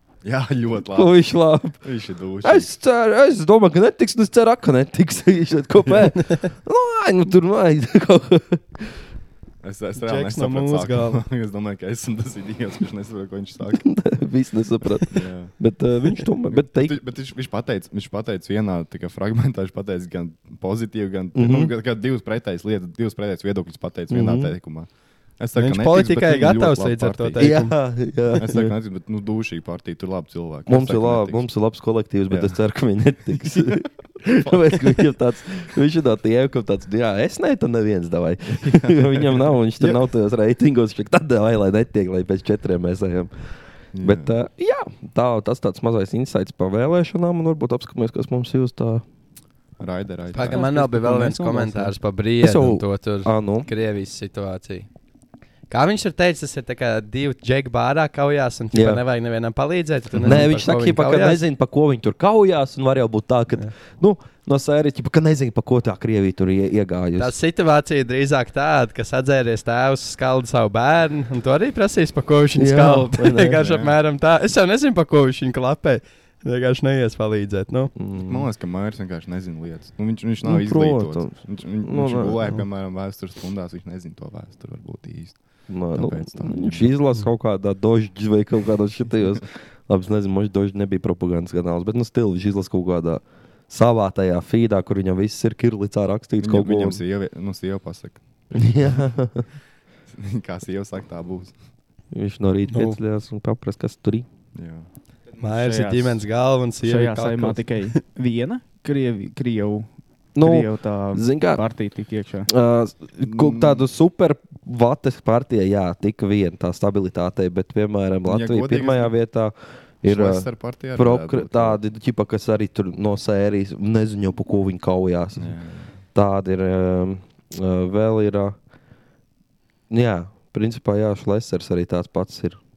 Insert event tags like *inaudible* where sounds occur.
Jā, ļoti Ko labi. viņš labi? Viņš ir dūšs. Es ceru, es domāju, ka netiks, un es ceru, ka netiks. *laughs* Viņš šeit kaut kā tādu nu, tur *laughs* nāca. Es, es reāli Džeks no nesaprotu. mūsu sākumā. *laughs* es domāju, ka esmu tas idiots, kurš nesaprot, ko viņš saka. *laughs* Viss nesaprata. Jā. Bet uh, viņš tomēr, bet Bet, teikt, viņš- bet viņš, viņš, pateica, viņš pateica vienā tikai fragmentā, viņš pateica gan pozitīvu, gan mm -hmm. nu, gan- gan divas pretējas lietas, divas pretējas viedokļus pateica mm -hmm. vienā Mhm. teikumā. Es Viņš netiks, politikai bet viņi gatavs ļoti labi līdz ar to partija. teikt. jā, *laughs* Es saku, jā. nezinu, bet nu, dušīgi partija, tur labi cilvēki. Mums ir, labi, mums ir labs kolektīvs, bet Jā. jā. es ceru, ka viņi *laughs* netiks. Tāpēc, ka viņam tāds, viņš ir no tiem, kuriem tāds, jā, es ne, tad neviens davai. *laughs* viņam nav, viņš tur nav tajos reitingos, viņš tad davai, lai netiek, lai pēc četriem mēs ejam. Jā. Bet, uh, jā, tā, tas tāds mazais insights par vēlēšanām, un varbūt apskatīsimies, kas mums ir uz tā. Raida, raida. Pagaidām, man vēl bija vēl viens komentārs par brīvību Es jau- un to tur Ah, nu. Krievijas situāciju. Kā viņš ir teicis, tas ir tā kā divi džekļi bārā kaujās, un Jā. tur nevajag nevienam palīdzēt. tu Nē, nezini, viņš par ko saka, viņi ķipa, ka kaujās. nezina, pa ko viņi tur kaujās. un Var jau būt tā, ka nu, no sērijas ķipa, ka nezina, pa ko tā Krievija tur ie- iegājusi. Tā situācija drīzāk tāda, ka sadzēries tēvs, skalda savu bērnu, un tu arī prasīs, pa ko viņš viņu Jā, skalda. vai ne? Vienkārši apmēram tā. Es jau nezinu, pa ko viņš viņu klapē. Vienkārši neies palīdzēt. Nu. Mm. Mm. Man liekas, ka Mairs vienkārši nezina lietas. Nu, viņš, viņš nav Nu, nu, izglītots. protams. Viņš, viņš, Nu, viņš nē, gulēja, nu. piemēram, vēstures stundās. Viņš nezina to vēsturi varbūt īsti. Nā, nu, Tāpēc tā. viņš izlasa kaut kādā dožģī vai kaut kādos šitajos. Labi, es nezinu, možda dožģī nebija propagandas kanāls, bet nu, stila viņš izlasa kaut kādā savā tajā feedā, kur viņam viss ir kirlicā rakstīts Viņam, kaut ko. *laughs* viņam sievi, nu, sieva pasaka, *laughs* Jā. kā sieva saka, tā būs. Viņš no rīta Nu. pieceļās un paprasās, kas tur ir. Jā. Mājas ir šajās- ģimenes galva un sieva. Šajā ir saimā kakls. tikai viena Krievi, Krievu, Nu, Krievu tā zin kā- partija tika iekšā. Uh, Mm. kaut tādu supervates partiju, jā, tika viena tā stabilitāte, bet, piemēram, Ja Latvija godīgi, pirmajā vietā ir ā, ar partiju. prokra- tādi, ķipa, kas arī tur no sērijas nezinu, jau, pa ko viņi kaujās. Tādi ir, um, uh, vēl ir, uh, jā, principā, jā, Šlesers arī tāds pats ir.